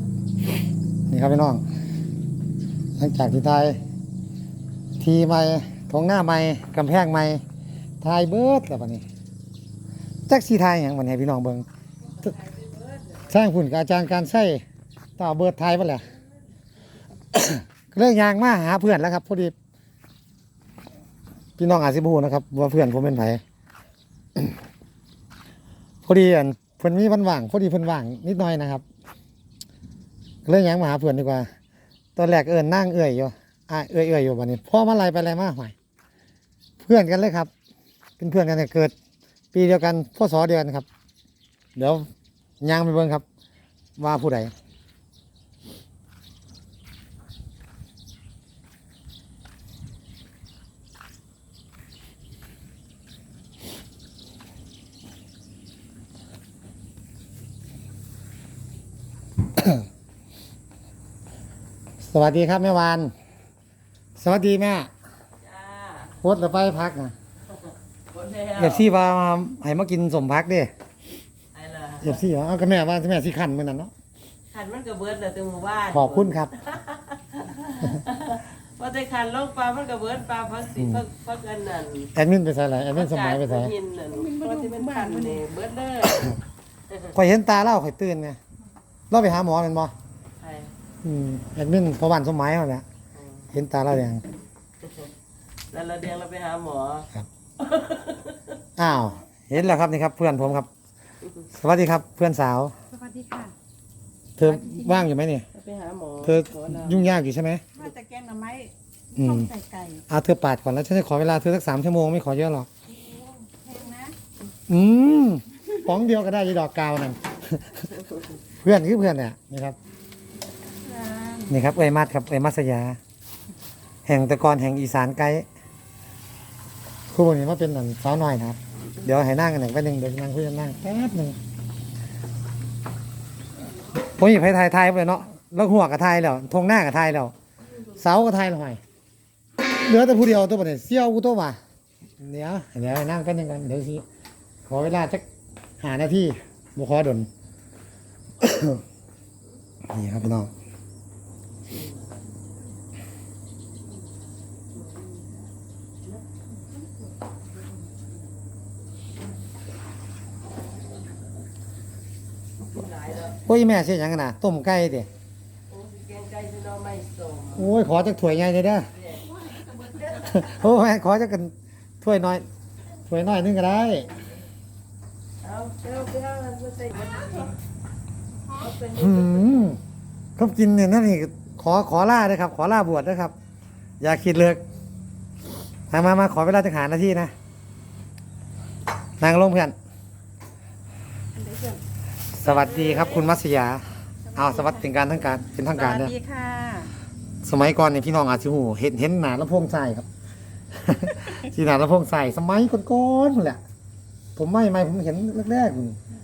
นี่ครับพี่น้อง หลังจากที่ทายทีใหม่ทงหน้าใหม่กำแพงใหม่ทายเบิร์ดแล้ววันนี้แจ็คสีทายอย่างวันนี้ให้พี่น้องเบิงสร้างผุ่นกับอาจารย์การใช้ต่อเบิร์ดทายไปแหละเรื่องยางมาหาเพื่อนแล้วครับพอดีพี่น้องอาจสิบหูนะครับว่าเพื่อนผมเป็นไผ พอดีอันเพิ่นมีพันว่างพอดีเพิ่นว่างนิดหน่อยนะครับเรื่องยังมาหาเพื่อนดีกว่า ตอนแรกเอิญนั่งเอื่อยอยู่อ่าเอื่อยเอื่อยอยู่วันนี้พ่อมาอะไรไปอะไรมาหอยเพื่อนกันเลยครับ เป็นเพื่อนกันเนี่ยเกิด ปีเดียวกันพ่อสอเดียวกันครับ เดี๋ยวยางไปเบิ่งครับ ว่าผู้ใด วัสดีครับแม่วาน สวัสดีแม่จ้าโพสต์แล้วไปพักนะหมดแล้วเอฟซีว่ามาให้มากินสมพักเด้ไอ้ล่ะเอฟซีว่าเอาก็แม่ว่าแม่สิขันมื้อนั้นเนาะ ขันมันก็เบิดแล้วแตึงหมู่บ้านขอบคุณครับ ว่าแต่ขันลงปลามันก็เบิดปลาพักสิพักพักอันนั้นแอดมินไปใส่อะไรแอดมินสมัยไปใส่พักกาดหินนั่นเพราะที่เป็นขันนี่เบิดเลยข่อยเห็นตาเล่าข่อยตื่นไงเราไปหาหมอแม่นบ่ไอ้อืมแอดมินพอบ้านสมัยเขาเนี่ยอืมเห็นตาเล่าแดงแล้วเราเดียงเราไปหาหมอ อ้าว เห็นแล้วครับนี่ครับ เพื่อนผมครับ สวัสดีครับ เพื่อนสาว สวัสดีค่ะ เธอว่างอยู่ไหมนี่เราไปหาหมอเธอหมอเรายุ่งยากอยู่ใช่ไหม ว่าจะแกงหน่อไม้อืม ต้มไก่ไก่เอาเธอปาดก่อนแล้วฉันจะขอเวลาเธอสักสามชั่วโมงไม่ขอเยอะหรอก แพงนะ อืมป๋องเดียวก็ได้ยีดอกกาวนั่น เพื่อนคือเพื่อนเนี่ยนี่ครับร้า นี่ครับเอยมัดครับเอยมัสยา แห่งตะกอนแห่งอีสานไกด์คู่นี้มาเป็นหนังสาวน้อยนะครับ เดี๋ยวให้นั่งกันหนึ่งแป๊บหนึ่งเดี๋ยวนั่งคุยกันนั่งแป๊บหนึ่งผมหยิบให้ทายทายไปเนาะแล้วหัวกับทายแล้วทงหน้ากับทายแล้วเสากับทายแล้วหอยเหลือแต่ผู้เดียวตัวบัดนี้เสี่ยวกูตัวมาเดี๋ยวเดี๋ยวให้นั่งแป๊บหนึ่งกันเดี๋ยวสิขอเวลาจักหานาที่บุคอดนนี่ครับพี่น้อง โอ้ยแม่เสียหยังกันนะต้มไก่เด้โอ้ยแกงไก่ที่เราไม่ส่งโอ้ยขอจักถ้วยใหญ่เลยเด้อโอ้ยขอจักกันถ้วยน้อยถ้วยน้อยนึงก็ได้เอาเจ้าเจ้ามันก็ใส่หมดเอาเป็นหืมเขากินเนี่ยนั่นนี่ข อขอล่าด้วยครับ ขอล่าบวชด้วยครับ อย่าคิดเลิกมามามาขอเวลาจะหานาทีนะนางลงเพื่อนสวัสดีครับ คุณมัสยาเอาสวัสดีเป็นการทั้งการเป็นทางการสเนี่วัยสดีค่ะ สมัยก่อนเนี่ยพี่น้องอาจจะหูเห็นเห็นหนาลำโพงใส่ครับ ที่หนาลำโพงใส่สมัยก่อนๆนั่นแหละ ผมไม่ไม่ผมเห็นแรกๆนี่